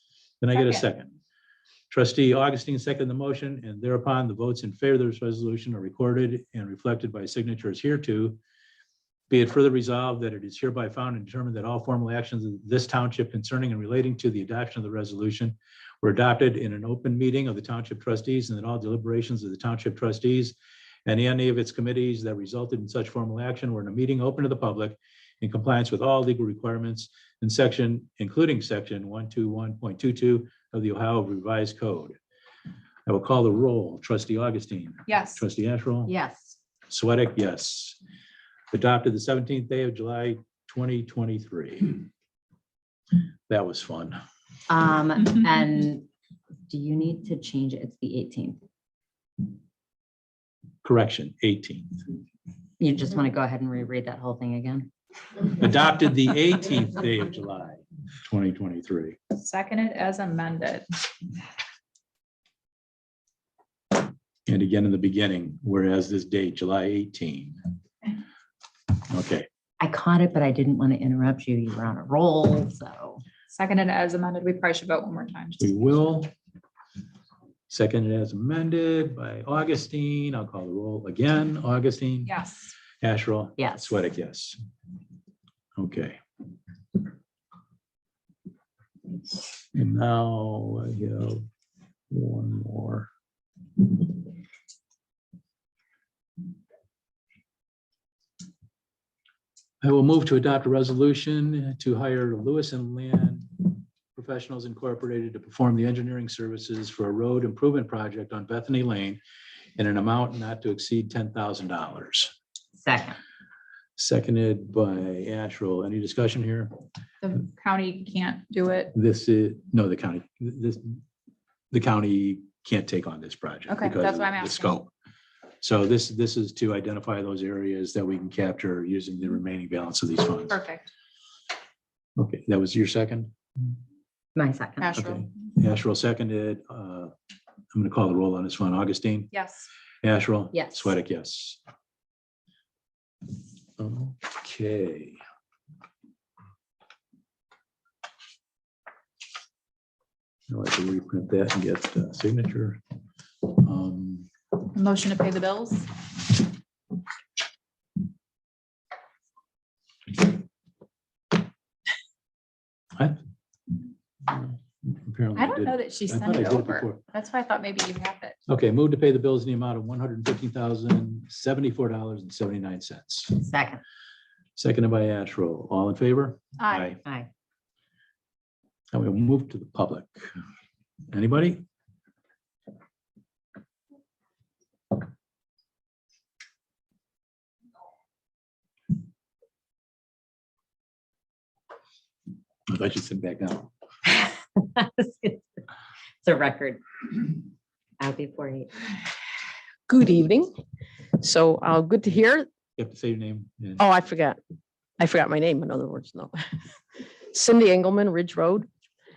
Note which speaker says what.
Speaker 1: Can I get a
Speaker 2: Second.
Speaker 1: second? Trustee Augustine seconded the motion, and thereupon the votes in favor of this resolution are recorded and reflected by signatures hereto. Be it further resolved that it is hereby found and determined that all formal actions of this township concerning and relating to the adoption of the resolution were adopted in an open meeting of the township trustees and that all deliberations of the township trustees and any of its committees that resulted in such formal action were in a meeting open to the public in compliance with all legal requirements in section, including section one two one point two two of the Ohio Revised Code. I will call the roll. Trustee Augustine.
Speaker 2: Yes.
Speaker 1: Trustee Asherall.
Speaker 2: Yes.
Speaker 1: Sweattick, yes. Adopted the seventeenth day of July, twenty twenty-three. That was fun.
Speaker 3: Um, and do you need to change it? It's the eighteenth.
Speaker 1: Correction, eighteenth.
Speaker 3: You just want to go ahead and reread that whole thing again?
Speaker 1: Adopted the eighteenth day of July, twenty twenty-three.
Speaker 2: Seconded as amended.
Speaker 1: And again in the beginning, whereas this date, July 18. Okay,
Speaker 3: I caught it, but I didn't want to interrupt you. You were on a roll, so.
Speaker 2: Seconded as amended. We probably should vote one more time. just-
Speaker 1: we will. Seconded as amended by Augustine. I'll call the roll again. Augustine.
Speaker 2: Yes.
Speaker 1: Asherall.
Speaker 3: Yes.
Speaker 1: Sweattick, yes. Okay. And now I have one more. I will move to adopt a resolution to hire Lewis and Land Professionals Incorporated to perform the engineering services for a road improvement project on Bethany Lane in an amount not to exceed ten thousand dollars.
Speaker 3: Second,
Speaker 1: Seconded by Asherle. Any discussion here?
Speaker 2: The county can't do it.
Speaker 1: This is, no, the county, this, the county can't take on this project.
Speaker 2: Okay,
Speaker 1: because
Speaker 2: that's
Speaker 1: of
Speaker 2: what I'm
Speaker 1: the
Speaker 2: asking.
Speaker 1: Scope. So this, this is to identify those areas that we can capture using the remaining balance of these funds.
Speaker 2: Perfect.
Speaker 1: Okay, that was your second?
Speaker 3: my second.
Speaker 2: Asherle.
Speaker 1: Asherle seconded. Uh, I'm going to call the roll on this one. Augustine?
Speaker 2: Yes.
Speaker 1: Asherle?
Speaker 3: Yes.
Speaker 1: Sweattick, yes. Okay. I'll have to reprint that and get the signature. Um,
Speaker 2: Motion to pay the bills.
Speaker 1: Apparently,
Speaker 2: I don't
Speaker 1: Oh, did-
Speaker 2: know that she
Speaker 1: I
Speaker 2: sent
Speaker 1: thought I
Speaker 2: it
Speaker 1: did
Speaker 2: over.
Speaker 1: before.
Speaker 2: That's why I thought maybe you have it.
Speaker 1: Okay, move to pay the bills in the amount of one hundred and fifteen thousand, seventy-four dollars and seventy-nine cents.
Speaker 3: Second,
Speaker 1: Seconded by Asherle. All in favor?
Speaker 2: Aye.
Speaker 3: aye.
Speaker 1: And we'll move to the public. Anybody? I thought you said back down.
Speaker 3: It's a record. I'll be forty.
Speaker 4: Good evening. So uh, good to hear.
Speaker 1: You have to say your name. and-
Speaker 4: Oh, I forgot. I forgot my name, in other words, no. Cindy Engelman, Ridge Road.